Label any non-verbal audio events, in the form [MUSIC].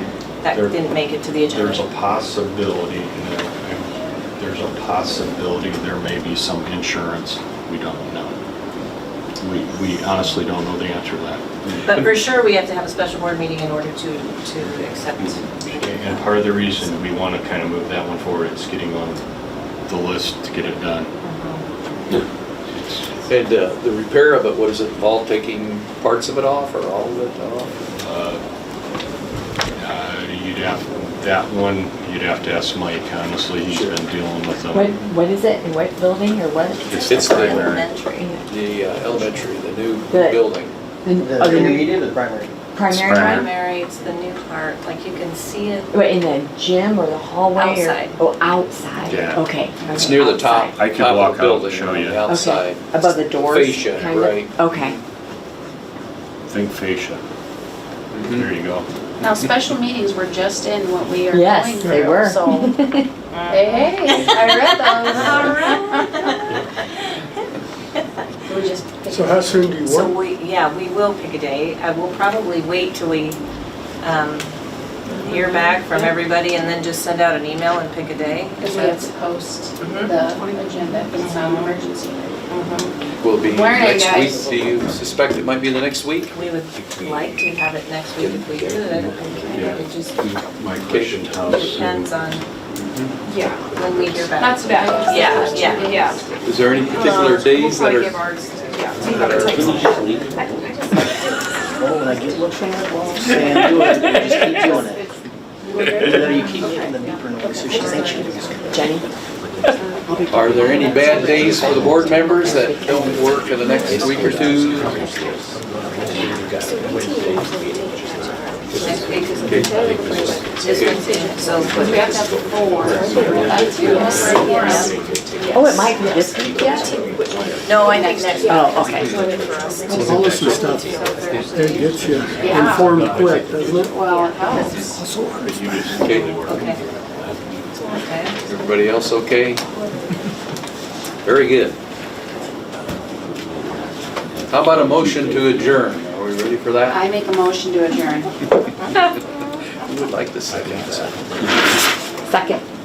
that There- didn't make it to the There's a agenda. possibility, and there- and there's a possibility there may be some insurance. We don't know. We, we honestly don't know the answer to that. But for sure, we have to have a special board meeting in order to, to accept. And part of the reason we want to kind of move that one forward is getting on the list to get it done. It's, And uh, the repair of it, what does it involve, taking parts of it off or all of it off? uh, uh, You'd have, that one, you'd have to ask Mike, honestly, he's been dealing with um, What, them. what is it, in what building or what? It's the the- primary. The uh, elementary, the new The- building. In- The oh, the new intermediate or the primary? Primary Primary. one? Primary, it's the new part, like you can see it. Wait, in the gym or the hallway? or- Outside. Oh, outside, Yeah. okay. It's okay, near the top, I outside. top could of walk out the and building, show on you. the Okay. outside. Okay. Above the doors? fascia, kind of? right. Okay. Think fascia. Mm-hmm. There you go. Now, special meetings were just in what we are Yes, going through. they were. So, hey, hey, I read those. We just. So how soon do you So want? we, yeah, we will pick a day. I will probably wait till we um, hear back from everybody and then just send out an email and pick a day. Because we have to post the agenda, if it's not an emergency. Will be Where are they, next guys? week. Do you suspect it might be the next week? We would like to have it next week if we could. Yeah. It just My question, Tom, is- [LAUGHS] depends on Yeah, when we hear back. that's bad. Yeah, yeah. Yeah. Is there any particular Uh, days that We'll probably give are, ours, yeah, see what it takes. Oh, when I get looks from that wall, saying, do it, you just keep doing it. The better you keep getting the beeper noise, so she's anxious. Jenny? are there any bad days for the board members that don't work in the next week or two? This one's in, so Because we have to have four. That's two. Yes. Oh, it might be this week yet? No, I think next week. Oh, okay. All this is stuff, it gets you informed quick, doesn't it? Well, it helps. Okay, Okay. Okay. everybody else okay? Very good. How about a motion to adjourn? Are we ready for that? I make a motion to adjourn. Who would like to second that? Second.